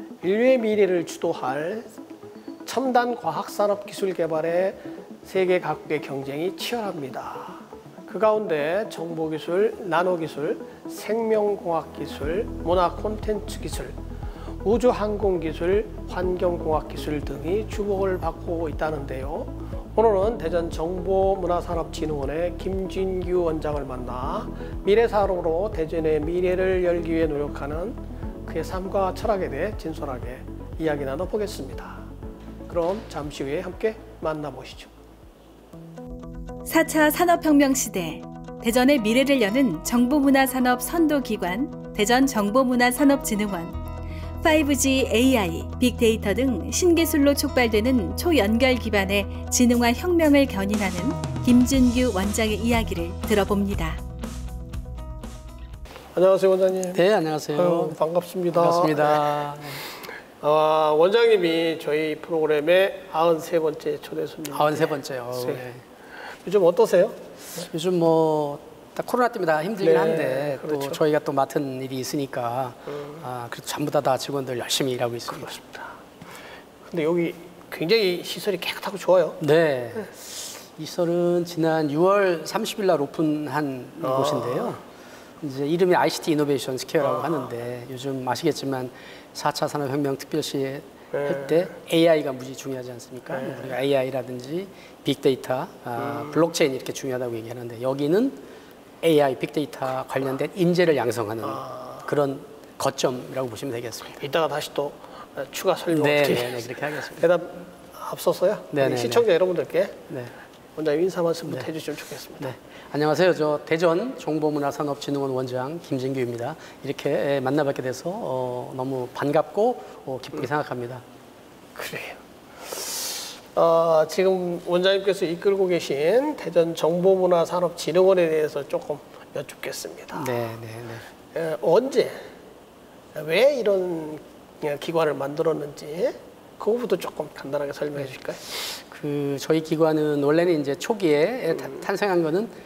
인류의 미래를 주도할 첨단 과학산업 기술 개발에 세계 각국의 경쟁이 치열합니다. 그 가운데 정보기술, 나노기술, 생명공학기술, 문화 콘텐츠 기술, 우주항공기술, 환경공학기술 등이 주목을 받고 있다는데요. 오늘은 대전 정보문화산업진흥원의 김진규 원장을 만나 미래산업으로 대전의 미래를 열기 위해 노력하는 그의 삶과 철학에 대해 진솔하게 이야기 나눠보겠습니다. 그럼 잠시 후에 함께 만나보시죠. 4차 산업혁명 시대 대전의 미래를 여는 정보문화산업 선도기관 대전정보문화산업진흥원 5G, AI, 빅데이터 등 신기술로 촉발되는 초연결 기반의 진흥화 혁명을 견인하는 김준규 원장의 이야기를 들어봅니다. 안녕하세요 원장님. 네, 안녕하세요. 아유, 반갑습니다. 반갑습니다. 아, 원장님이 저희 프로그램의 93번째 초대 손님. 93번째요. 네. 네. 요즘 어떠세요? 요즘 뭐, 딱 코로나 때문에 다 힘들긴 네, 한데, 그렇죠. 또 저희가 또 맡은 일이 있으니까, 음. 아, 그래도 전부 다, 다 직원들 열심히 일하고 있습니다. 그렇습니다. 근데 여기 굉장히 시설이 깨끗하고 좋아요. 네. 이 설은 지난 6월 30일 날 오픈한 아. 곳인데요. 이제 이름이 ICT 이노베이션 스퀘어라고 하는데 요즘 아시겠지만 4차 산업혁명 특별시에 할때 AI가 무지 중요하지 않습니까? 네. 우리가 AI라든지 빅데이터, 아, 음. 블록체인 이렇게 중요하다고 얘기하는데 여기는 AI, 빅데이터 관련된 인재를 양성하는 아. 그런 거점이라고 보시면 되겠습니다. 이따가 다시 또 추가 설명 네, 네, 네, 그렇게 하겠습니다. 대답 앞서서요. 네, 네, 시청자 여러분들께 네. 원장님 인사 말씀부터 해주시면 좋겠습니다. 네. 안녕하세요. 저 대전 정보문화산업진흥원 원장 김진규입니다. 이렇게 만나뵙게 돼서 어, 너무 반갑고 어, 기쁘게 생각합니다. 그래요. 어, 지금 원장님께서 이끌고 계신 대전 정보문화산업진흥원에 대해서 조금 여쭙겠습니다. 네, 네, 네. 에, 언제 왜 이런 기관을 만들었는지 그거부터 조금 간단하게 설명해 주실까요? 그 저희 기관은 원래는 이제 초기에 타- 탄생한 거는